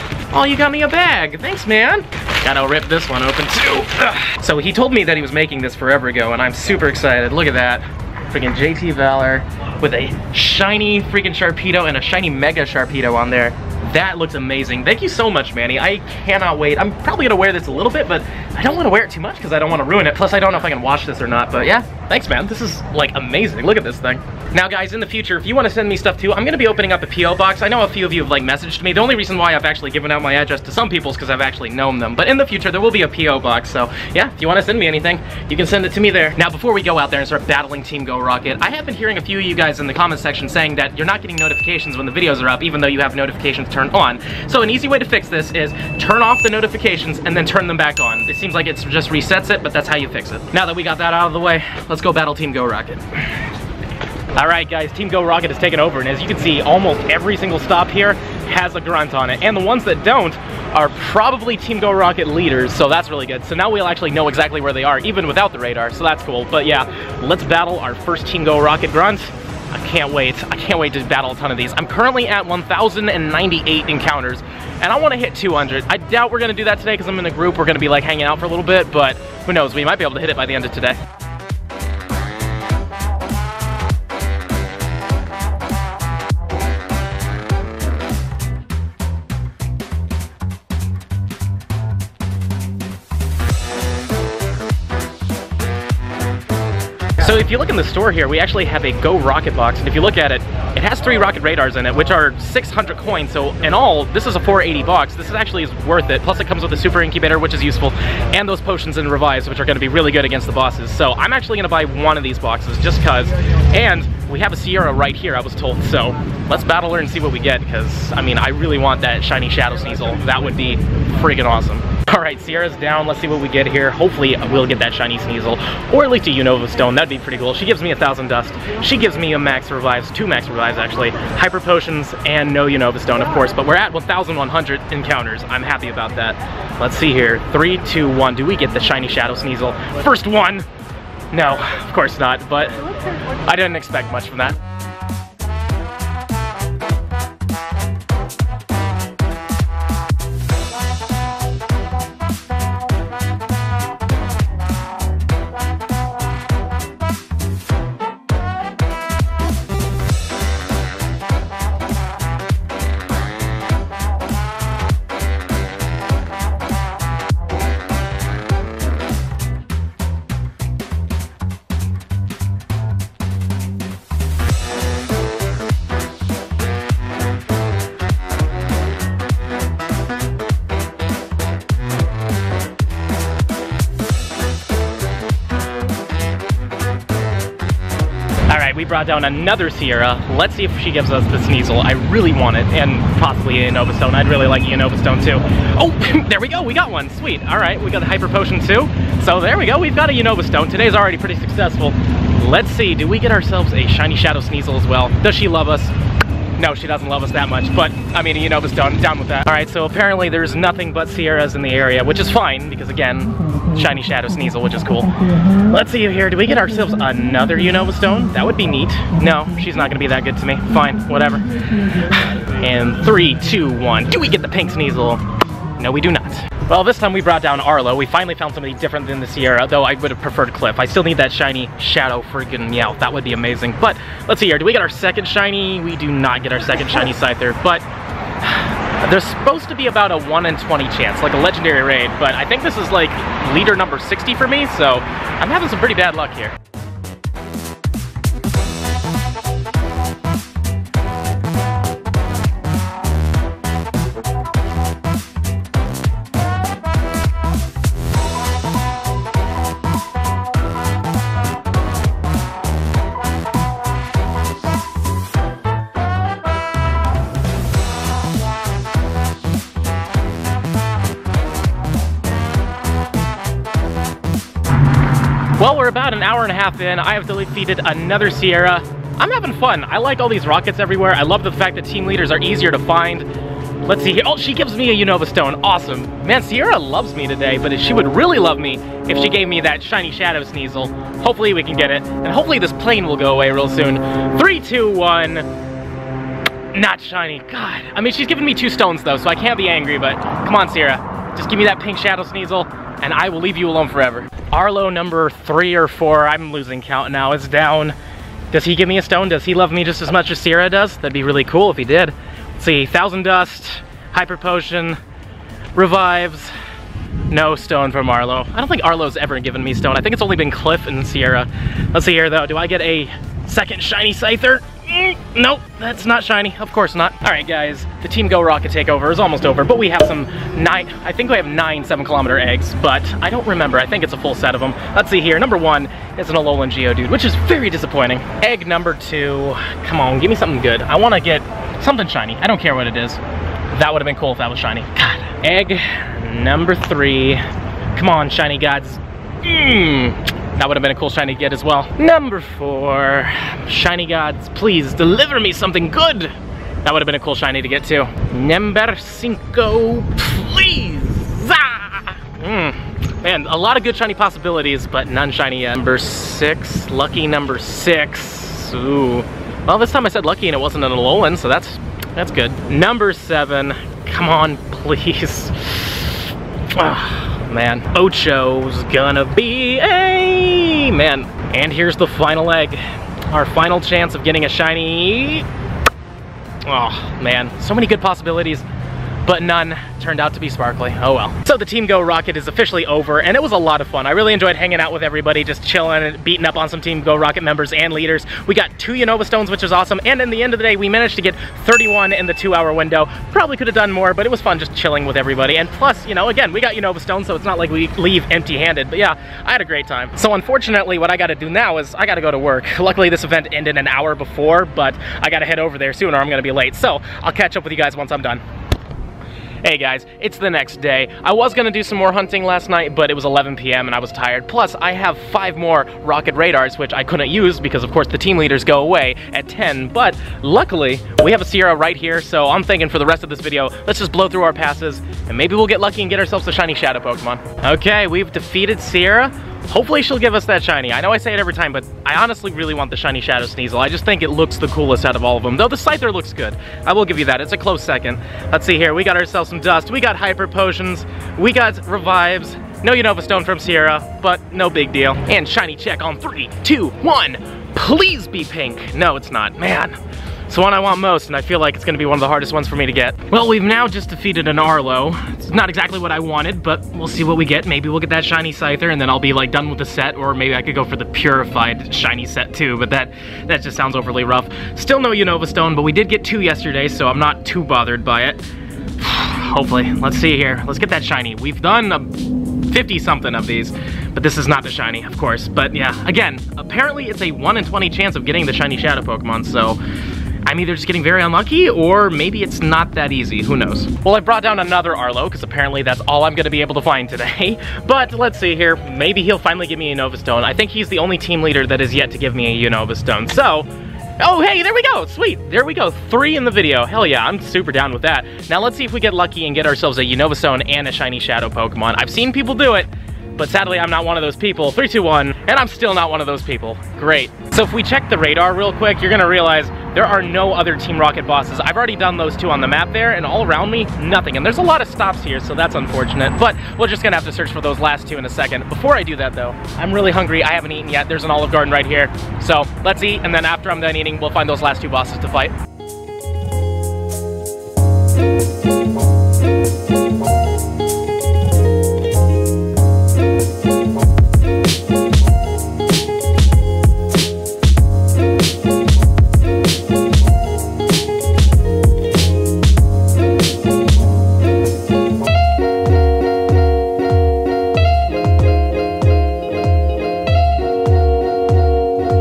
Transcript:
Oh you got me a bag thanks man. Gotta rip this one open too. Ugh. So he told me that he was making this forever ago and I'm super excited look at that freaking JT Valor with a shiny freaking Sharpedo and a shiny Mega Sharpedo on there. That looks amazing. Thank you so much, Manny. I cannot wait. I'm probably gonna wear this a little bit, but I don't wanna wear it too much because I don't wanna ruin it. Plus, I don't know if I can wash this or not, but yeah, thanks, man. This is like amazing. Look at this thing. Now, guys, in the future, if you wanna send me stuff too, I'm gonna be opening up a P.O. box. I know a few of you have like messaged me. The only reason why I've actually given out my address to some people is because I've actually known them. But in the future, there will be a P.O. box. So yeah, if you wanna send me anything, you can send it to me there. Now, before we go out there and start battling Team Go Rocket, I have been hearing a few of you guys in the comment section saying that you're not getting notifications when the videos are up, even though you have notifications turned on. So an easy way to fix this is turn off the notifications and then turn them back on. It seems like it just resets it, but that's how you fix it. Now that we got that out of the way, let's go battle Team Go Rocket. All right, guys, Team Go Rocket has taken over, and as you can see, almost every single stop here has a grunt on it, and the ones that don't are probably Team Go Rocket leaders, so that's really good. So now we'll actually know exactly where they are, even without the radar, so that's cool. But yeah, let's battle our first Team Go Rocket grunt. I can't wait. I can't wait to battle a ton of these. I'm currently at 1,098 encounters, and I want to hit 200. I doubt we're going to do that today because I'm in a group. We're going to be like hanging out for a little bit, but who knows? We might be able to hit it by the end of today. So if you look in the store here, we actually have a Go Rocket box, and if you look at it, it has three rocket radars in it, which are 600 coins, so in all, this is a 480 box. This is actually is worth it, plus it comes with a super incubator, which is useful, and those potions and revives, which are gonna be really good against the bosses. So I'm actually gonna buy one of these boxes, just cause, and we have a Sierra right here, I was told, so let's battle her and see what we get, because, I mean, I really want that shiny Shadow Sneasel. That would be freaking awesome. All right, Sierra's down. Let's see what we get here. Hopefully, we'll get that shiny Sneasel, or at least a Unova Stone. That'd be pretty cool. She gives me a thousand dust. She gives me a max revives, two max revives actually, hyper potions, and no Unova Stone, of course. But we're at 1,100 encounters. I'm happy about that. Let's see here. Three, two, one. Do we get the shiny Shadow Sneasel? First one. No, of course not. But I didn't expect much from that. We brought down another Sierra. Let's see if she gives us the Sneasel. I really want it, and possibly a Unova Stone. I'd really like a Unova Stone too. Oh, there we go, we got one, sweet. All right, we got the Hyper Potion too. So there we go, we've got a Unova Stone. Today's already pretty successful. Let's see, do we get ourselves a Shiny Shadow Sneasel as well? Does she love us? No, she doesn't love us that much, but I mean, was done, down with that. All right, so apparently there's nothing but Sierras in the area, which is fine, because again, Shiny Shadow Sneasel, which is cool. Let's see here, do we get ourselves another Unova Stone? That would be neat. No, she's not gonna be that good to me. Fine, whatever. And three, two, one. Do we get the pink Sneasel? No, we do not. Well, this time we brought down Arlo. We finally found somebody different than the Sierra, though I would have preferred Cliff. I still need that shiny Shadow friggin' Meowth. That would be amazing. But let's see here. Do we get our second shiny? We do not get our second shiny Scyther, but there's supposed to be about a 1 in 20 chance, like a legendary raid, but I think this is like leader number 60 for me, so I'm having some pretty bad luck here. Hour and a half in. I have defeated another Sierra. I'm having fun. I like all these rockets everywhere. I love the fact that team leaders are easier to find. Let's see here. Oh, she gives me a Unova Stone. Awesome. Man, Sierra loves me today, but she would really love me if she gave me that Shiny Shadow Sneasel. Hopefully we can get it. And hopefully this plane will go away real soon. Three, two, one. Not shiny. God. I mean, she's giving me two stones, though, so I can't be angry, but come on, Sierra. Just give me that pink Shadow Sneasel, and I will leave you alone forever. Arlo number three or four. I'm losing count now, is down. Does he give me a stone? Does he love me just as much as Sierra does? That'd be really cool if he did. Let's see, Thousand Dust, Hyper Potion, Revives, no stone from Arlo. I don't think Arlo's ever given me stone. I think it's only been Cliff and Sierra. Let's see here though, do I get a second shiny Scyther? Nope, that's not shiny. Of course not. All right, guys, the Team Go Rocket takeover is almost over, but we have some nine, I think we have nine seven kilometer eggs, but I don't remember. I think it's a full set of them. Let's see here. Number one is an Alolan Geodude, which is very disappointing. Egg number two, come on, give me something good. I want to get something shiny. I don't care what it is. That would have been cool if that was shiny. God. Egg number three. Come on, shiny gods. Mmm. That would have been a cool shiny to get as well. Number four, shiny gods, please deliver me something good. That would have been a cool shiny to get too. Number cinco, please. Ah! Mm. Man, a lot of good shiny possibilities, but none shiny yet. Number six, lucky number six. Ooh. Well, this time I said lucky and it wasn't an Alolan, so that's that's good. Number seven, come on, please. Ah man. Ocho's gonna be a man. And here's the final egg. Our final chance of getting a shiny. Oh, man. So many good possibilities but none turned out to be sparkly. Oh well. So the Team Go Rocket is officially over, and it was a lot of fun. I really enjoyed hanging out with everybody, just chilling and beating up on some Team Go Rocket members and leaders. We got two Unova Stones, which was awesome, and in the end of the day, we managed to get 31 in the two-hour window. Probably could have done more, but it was fun just chilling with everybody. And plus, you know, again, we got Unova Stones, so it's not like we leave empty-handed. But yeah, I had a great time. So unfortunately, what I got to do now is I got to go to work. Luckily, this event ended an hour before, but I got to head over there soon or I'm going to be late. So I'll catch up with you guys once I'm done. Hey guys, it's the next day. I was gonna do some more hunting last night, but it was 11 p.m. and I was tired. Plus, I have five more rocket radars, which I couldn't use because of course the team leaders go away at 10. But luckily, we have a Sierra right here, so I'm thinking for the rest of this video, let's just blow through our passes and maybe we'll get lucky and get ourselves a shiny shadow Pokemon. Okay, we've defeated Sierra. Hopefully she'll give us that shiny. I know I say it every time, but I honestly really want the shiny Shadow Sneasel. I just think it looks the coolest out of all of them. Though the Scyther looks good. I will give you that. It's a close second. Let's see here. We got ourselves some dust. We got hyper potions. We got revives. No Unova Stone from Sierra, but no big deal. And shiny check on three, two, one. Please be pink. No, it's not. Man. It's the one I want most, and I feel like it's gonna be one of the hardest ones for me to get. Well, we've now just defeated an Arlo. It's not exactly what I wanted, but we'll see what we get. Maybe we'll get that shiny Scyther, and then I'll be like done with the set, or maybe I could go for the purified shiny set too, but that, that just sounds overly rough. Still no Unova Stone, but we did get two yesterday, so I'm not too bothered by it. Hopefully. Let's see here. Let's get that shiny. We've done a 50 something of these, but this is not the shiny, of course. But yeah, again, apparently it's a 1 in 20 chance of getting the shiny shadow Pokemon, so I'm either just getting very unlucky or maybe it's not that easy, who knows. Well, I brought down another Arlo because apparently that's all I'm gonna be able to find today. But let's see here, maybe he'll finally give me a Unova Stone. I think he's the only team leader that is yet to give me a Unova Stone. So, Oh, hey, there we go. Sweet. There we go. Three in the video. Hell yeah, I'm super down with that. Now let's see if we get lucky and get ourselves a Unova Stone and a Shiny Shadow Pokemon. I've seen people do it, but sadly I'm not one of those people. Three, two, one, and I'm still not one of those people. Great. So if we check the radar real quick, you're gonna realize there are no other Team Rocket bosses. I've already done those two on the map there, and all around me, nothing. And there's a lot of stops here, so that's unfortunate. But we're just gonna have to search for those last two in a second. Before I do that though, I'm really hungry. I haven't eaten yet. There's an Olive Garden right here. So let's eat, and then after I'm done eating, we'll find those last two bosses to fight.